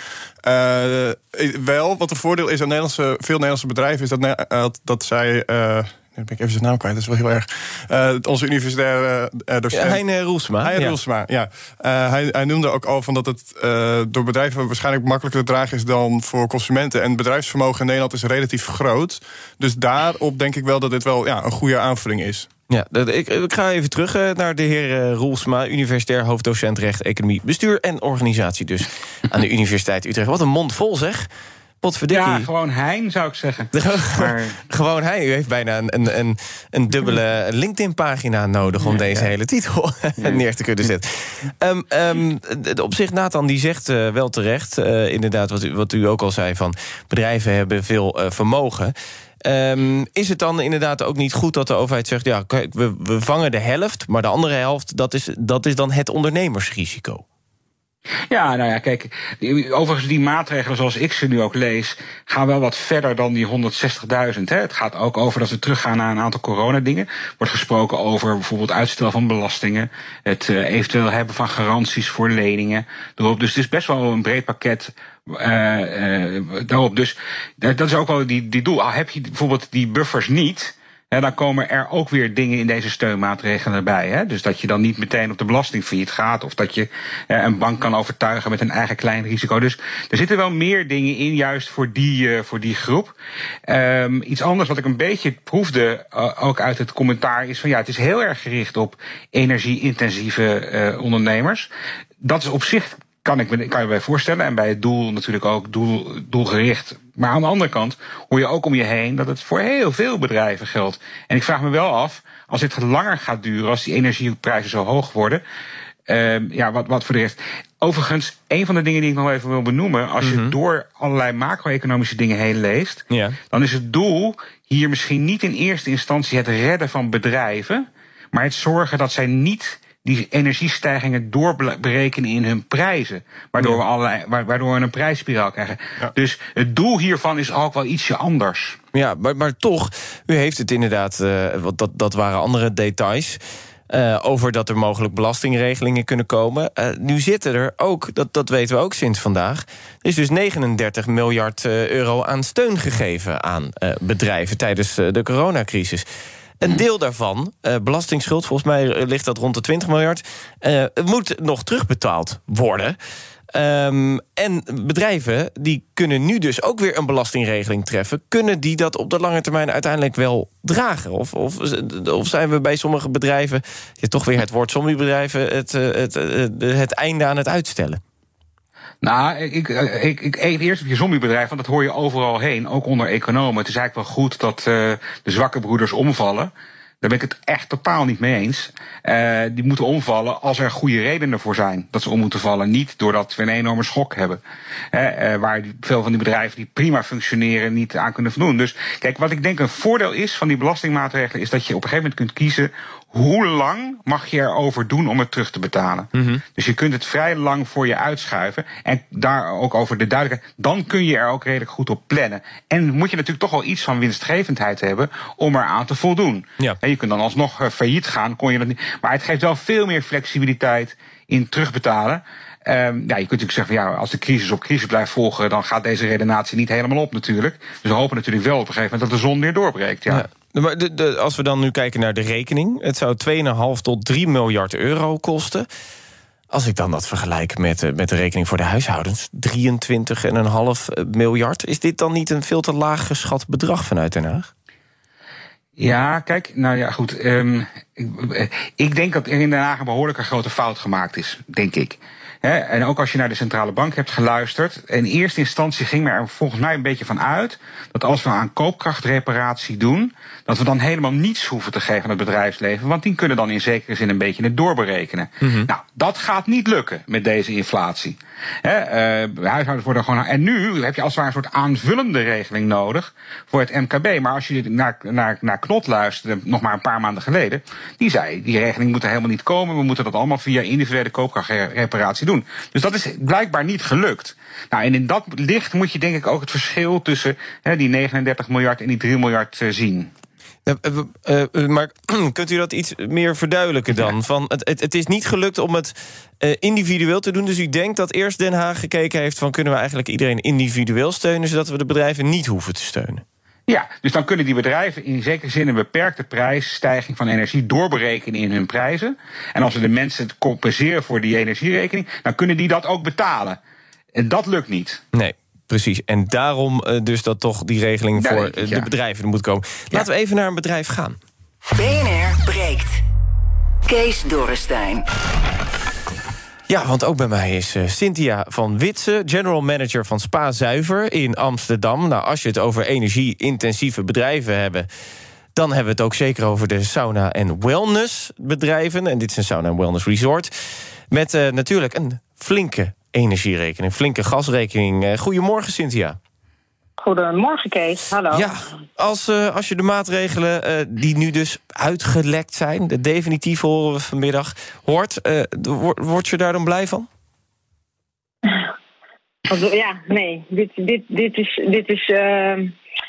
wel, wat een voordeel is aan Nederlandse, veel Nederlandse bedrijven... is dat, dat zij ben ik even zijn naam kwijt, dat is wel heel erg. Uh, onze universitaire uh, docent. Heine Roelsma. Heine ja. Roelsma, ja. Uh, hij, hij, noemde ook al van dat het door bedrijven waarschijnlijk makkelijker te dragen is dan voor consumenten. En bedrijfsvermogen in Nederland is relatief groot. Dus daarop denk ik wel dat dit wel ja, een goede aanvulling is. Ja, ik, ik, ga even terug naar de heer Roelsma, universitair hoofddocent recht, economie, bestuur en organisatie dus aan de Universiteit Utrecht. Wat een mond vol zeg. Potverdikkie. Ja, gewoon Hein zou ik zeggen. maar... Gewoon Hein. U heeft bijna een, een, een dubbele LinkedIn-pagina nodig... om deze hele titel neer te kunnen zetten. Um, um, op zich, Nathan, die zegt uh, wel terecht... Uh, inderdaad, wat u, wat u ook al zei... van bedrijven hebben veel uh, vermogen... Um, is het dan inderdaad ook niet goed dat de overheid zegt... ja, kijk, we, we vangen de helft, maar de andere helft... dat is, dat is dan het ondernemersrisico? Ja, nou ja, kijk, overigens die maatregelen zoals ik ze nu ook lees, gaan wel wat verder dan die 160.000. Het gaat ook over dat we teruggaan naar een aantal coronadingen. Wordt gesproken over bijvoorbeeld uitstel van belastingen, het uh, eventueel hebben van garanties voor leningen erop. Dus het is best wel een breed pakket uh, daarop. Dus dat is ook wel die, die doel. Al heb je bijvoorbeeld die buffers niet, En dan komen er ook weer dingen in deze steunmaatregelen bij. Hè? Dus dat je dan niet meteen op de belasting failliet gaat. Of dat je eh, een bank kan overtuigen met een eigen klein risico. Dus er zitten wel meer dingen in, juist voor die, uh, voor die groep. Um, iets anders wat ik een beetje proefde, uh, ook uit het commentaar, is van ja, het is heel erg gericht op energie-intensieve uh, ondernemers. Dat is op zich kan ik me, kan je mij voorstellen. En bij het doel natuurlijk ook doel, doelgericht. Maar aan de andere kant hoor je ook om je heen dat het voor heel veel bedrijven geldt. En ik vraag me wel af, als dit langer gaat duren, als die energieprijzen zo hoog worden. Uh, ja, wat, wat voor de rest. Overigens, een van de dingen die ik nog even wil benoemen. Als je mm -hmm. door allerlei macro-economische dingen heen leest. Ja. dan is het doel hier misschien niet in eerste instantie het redden van bedrijven. maar het zorgen dat zij niet die energiestijgingen doorberekenen in hun prijzen. Waardoor, we, allerlei, waardoor we een prijsspiraal krijgen. Ja. Dus het doel hiervan is ook wel ietsje anders. Ja, maar, maar toch, u heeft het inderdaad, uh, want dat, dat waren andere details... Uh, over dat er mogelijk belastingregelingen kunnen komen. Uh, nu zitten er ook, dat, dat weten we ook sinds vandaag... er is dus 39 miljard euro aan steun gegeven aan bedrijven... tijdens de coronacrisis. Een deel daarvan, uh, belastingsschuld, volgens mij ligt dat rond de 20 miljard... Uh, moet nog terugbetaald worden. Um, en bedrijven die kunnen nu dus ook weer een belastingregeling treffen. Kunnen die dat op de lange termijn uiteindelijk wel dragen? Of, of, of zijn we bij sommige bedrijven, ja, toch weer het woord zombiebedrijven... Het, het, het, het einde aan het uitstellen? Nou, ik, ik, ik eerst op je zombiebedrijf, want dat hoor je overal heen, ook onder economen. Het is eigenlijk wel goed dat uh, de zwakke broeders omvallen. Daar ben ik het echt totaal niet mee eens. Uh, die moeten omvallen als er goede redenen voor zijn dat ze om moeten vallen. Niet doordat we een enorme schok hebben. Uh, waar veel van die bedrijven die prima functioneren niet aan kunnen voldoen. Dus kijk, wat ik denk een voordeel is van die belastingmaatregelen... is dat je op een gegeven moment kunt kiezen hoe lang mag je erover doen om het terug te betalen? Mm -hmm. Dus je kunt het vrij lang voor je uitschuiven. En daar ook over de duidelijkheid. Dan kun je er ook redelijk goed op plannen. En moet je natuurlijk toch wel iets van winstgevendheid hebben om eraan te voldoen. Ja. En je kunt dan alsnog failliet gaan, kon je dat niet. Maar het geeft wel veel meer flexibiliteit in terugbetalen. Um, ja, je kunt natuurlijk zeggen, van, ja, als de crisis op crisis blijft volgen, dan gaat deze redenatie niet helemaal op natuurlijk. Dus we hopen natuurlijk wel op een gegeven moment dat de zon weer doorbreekt. Ja. ja. Maar de, als we dan nu kijken naar de rekening, het zou 2,5 tot 3 miljard euro kosten. Als ik dan dat vergelijk met, met de rekening voor de huishoudens, 23,5 miljard, is dit dan niet een veel te laag geschat bedrag vanuit Den Haag? Ja, kijk, nou ja, goed. Um, ik, ik denk dat er in Den Haag een behoorlijke grote fout gemaakt is, denk ik. En ook als je naar de centrale bank hebt geluisterd. In eerste instantie ging er volgens mij een beetje van uit dat als we aan koopkrachtreparatie doen, dat we dan helemaal niets hoeven te geven aan het bedrijfsleven. Want die kunnen dan in zekere zin een beetje het doorberekenen. Mm -hmm. Nou, dat gaat niet lukken met deze inflatie. He, uh, huishoudens worden gewoon. En nu heb je als het ware een soort aanvullende regeling nodig voor het MKB. Maar als je naar, naar, naar Knot luisterde, nog maar een paar maanden geleden, die zei: die regeling moet er helemaal niet komen. We moeten dat allemaal via individuele koopkrachtreparatie doen. Dus dat is blijkbaar niet gelukt. Nou, en in dat licht moet je denk ik ook het verschil tussen he, die 39 miljard en die 3 miljard uh, zien. Uh, uh, maar kunt u dat iets meer verduidelijken dan? Ja. Van het, het, het, is niet gelukt om het uh, individueel te doen. Dus u denkt dat eerst Den Haag gekeken heeft van... kunnen we eigenlijk iedereen individueel steunen... zodat we de bedrijven niet hoeven te steunen? Ja, dus dan kunnen die bedrijven in zekere zin een beperkte prijsstijging van energie doorberekenen in hun prijzen. En als we de mensen compenseren voor die energierekening, dan kunnen die dat ook betalen. En dat lukt niet. Nee. Precies, en daarom uh, dus dat toch die regeling Daar voor ik, ja. de bedrijven er moet komen. Laten ja. we even naar een bedrijf gaan. BNR breekt. Kees Dorrestein. Ja, want ook bij mij is uh, Cynthia van Witsen, general manager van Spa Zuiver in Amsterdam. Nou, als je het over energie-intensieve bedrijven hebben, dan hebben we het ook zeker over de sauna- en wellnessbedrijven. En dit is een sauna- en wellness resort. Met uh, natuurlijk een flinke energierekening, flinke gasrekening. Uh, goedemorgen, Cynthia. Goedemorgen, Kees. Hallo. Ja, als, uh, als je de maatregelen uh, die nu dus uitgelekt zijn... de definitief horen we vanmiddag, hoort... Uh, word je daar dan blij van? Ja, nee. Dit, dit, dit is... Dit is uh,